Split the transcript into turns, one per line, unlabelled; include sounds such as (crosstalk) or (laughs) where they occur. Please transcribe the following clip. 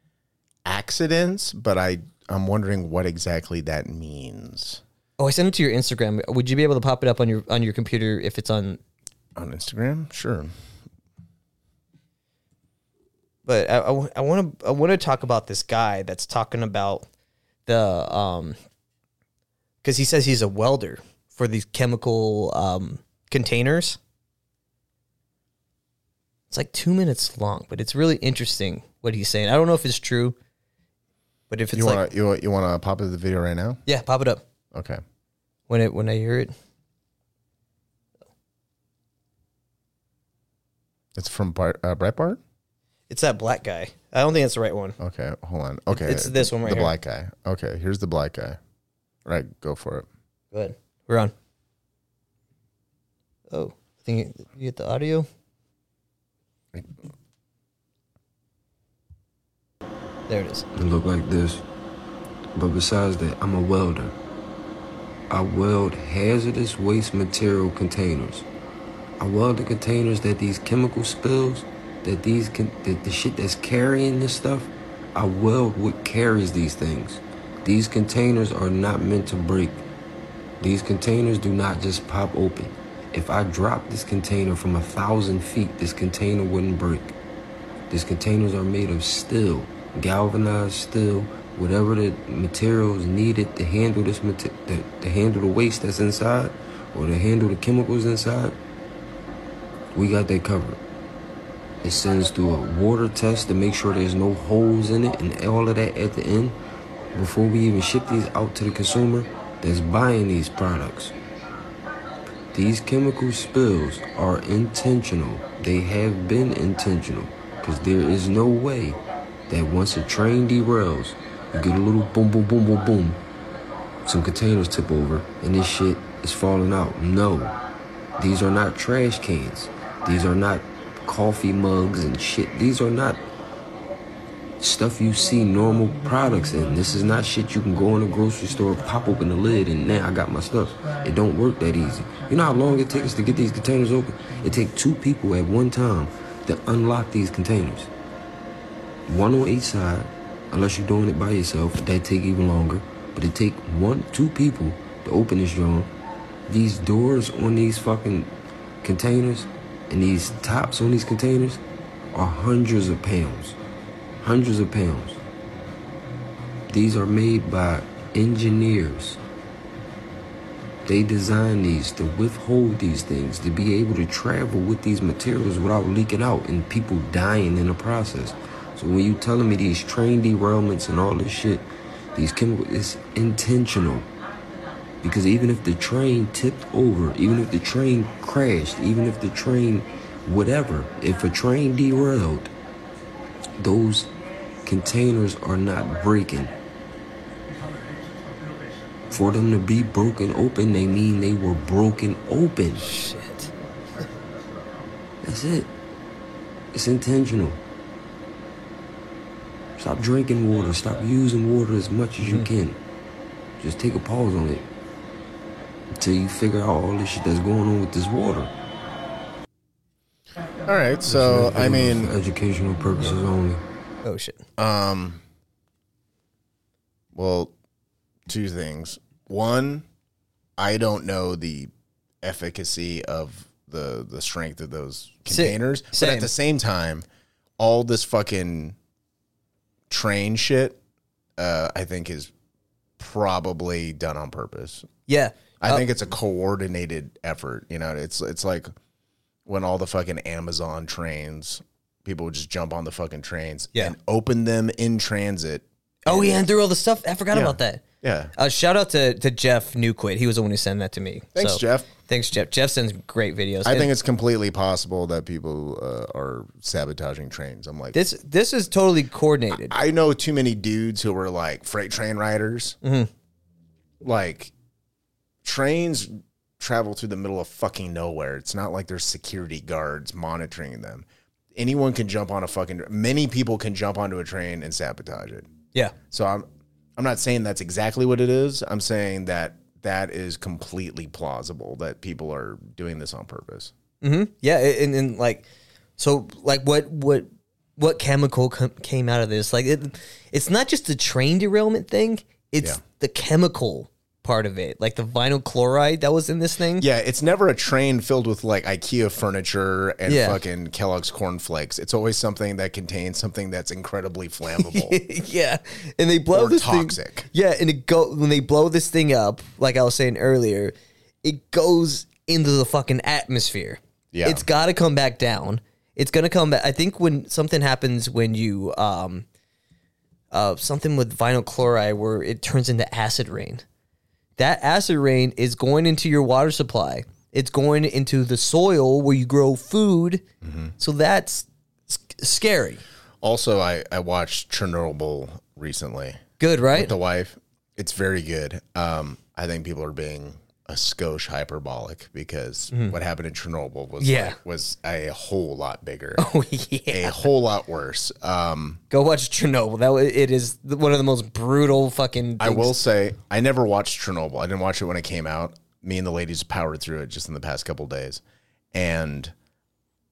accidents, but I I'm wondering what exactly that means
Oh, I sent it to your Instagram. Would you be able to pop it up on your on your computer if it's on
on Instagram. Sure.
but I want to I want to talk about this guy that's talking about the um because he says he's a welder for these chemical um containers. It's like two minutes long, but it's really interesting what he's saying. I don't know if it's true, but if it's
you
like
want to you, wa- you want to pop up the video right now?
yeah, pop it up
Okay.
when it when I hear it.
It's from Bar- uh, Breitbart.
It's that black guy. I don't think that's the right one.
Okay, hold on. Okay,
it's this one right
The
here.
black guy. Okay, here's the black guy. Right, go for it.
Go ahead. We're on. Oh, I think you get the audio. There it is.
It look like this. But besides that, I'm a welder. I weld hazardous waste material containers. I weld the containers that these chemical spills, that these can, that the shit that's carrying this stuff, I weld what carries these things. These containers are not meant to break. These containers do not just pop open. If I drop this container from a thousand feet, this container wouldn't break. These containers are made of steel, galvanized steel, whatever the materials needed to handle this mate- to, to handle the waste that's inside, or to handle the chemicals inside. We got that covered. It sends through a water test to make sure there's no holes in it and all of that at the end before we even ship these out to the consumer that's buying these products. These chemical spills are intentional. They have been intentional because there is no way that once a train derails, you get a little boom, boom, boom, boom, boom, some containers tip over and this shit is falling out. No, these are not trash cans. These are not coffee mugs and shit. These are not stuff you see normal products in. This is not shit you can go in a grocery store, pop open the lid, and now I got my stuff. It don't work that easy. You know how long it takes to get these containers open? It takes two people at one time to unlock these containers. One on each side, unless you're doing it by yourself, that take even longer. But it take one, two people to open this joint. These doors on these fucking containers and these tops on these containers are hundreds of pounds hundreds of pounds. These are made by engineers. They design these to withhold these things, to be able to travel with these materials without leaking out and people dying in the process. So when you telling me these train derailments and all this shit, these chemical it's intentional. Because even if the train tipped over, even if the train crashed, even if the train whatever, if a train derailed, those containers are not breaking. For them to be broken open, they mean they were broken open.
Shit.
That's it. It's intentional. Stop drinking water. Stop using water as much as you can. Just take a pause on it until you figure out all this shit that's going on with this water.
All right, so Uh, I mean,
for educational purposes only.
Oh shit.
Um. Well, two things. One, I don't know the efficacy of the the strength of those
Sa-
containers, but
same.
at the same time, all this fucking train shit, uh, I think is probably done on purpose.
Yeah. Oh,
I think it's a coordinated effort. You know, it's it's like when all the fucking Amazon trains, people would just jump on the fucking trains
Yeah.
and open them in transit.
Oh yeah, and through all the stuff, I forgot
Yeah.
about that.
Yeah.
Uh, shout out to, to Jeff Newquit. He was the one who sent that to me.
Thanks,
So,
Jeff.
Thanks, Jeff. Jeff sends great videos.
I
And
think it's completely possible that people uh, are sabotaging trains. I'm like,
this this is totally coordinated.
I know too many dudes who were like freight train riders.
Mm-hmm.
Like, trains travel through the middle of fucking nowhere. It's not like there's security guards monitoring them. Anyone can jump on a fucking. Many people can jump onto a train and sabotage it.
yeah.
So I'm, I'm not saying that's exactly what it is. I'm saying that that is completely plausible that people are doing this on purpose.
Mm-hmm. Yeah, a- and, and like, so like, what what what chemical com- came out of this? Like, it, it's not just the train derailment thing; it's
Yeah.
the chemical part of it, like the vinyl chloride that was in this thing.
Yeah, it's never a train filled with like IKEA furniture and
Yeah.
fucking Kellogg's cornflakes. It's always something that contains something
(laughs)
that's incredibly flammable.
yeah, and they blow
Or
this
toxic.
Thing, yeah, and it go when they blow this thing up, like I was saying earlier, it goes into the fucking atmosphere.
Yeah.
it's got to come back down. It's gonna come back. I think when something happens when you um, uh, something with vinyl chloride where it turns into acid rain. That acid rain is going into your water supply. It's going into the soil where you grow food.
Mm-hmm.
So that's s- scary.
also, I, I watched Chernobyl recently.
Good, right?
The wife, it's very good. Um, I think people are being a skosh hyperbolic because what happened in Chernobyl was
Mm-hmm. Yeah.
like- was a whole
(laughs)
lot bigger,
Oh yeah.
a whole lot worse. Um,
Go watch Chernobyl. That wa- it is th- one of the most brutal fucking. Things.
I will say I never watched Chernobyl. I didn't watch it when it came out. Me and the ladies powered through it just in the past couple days. And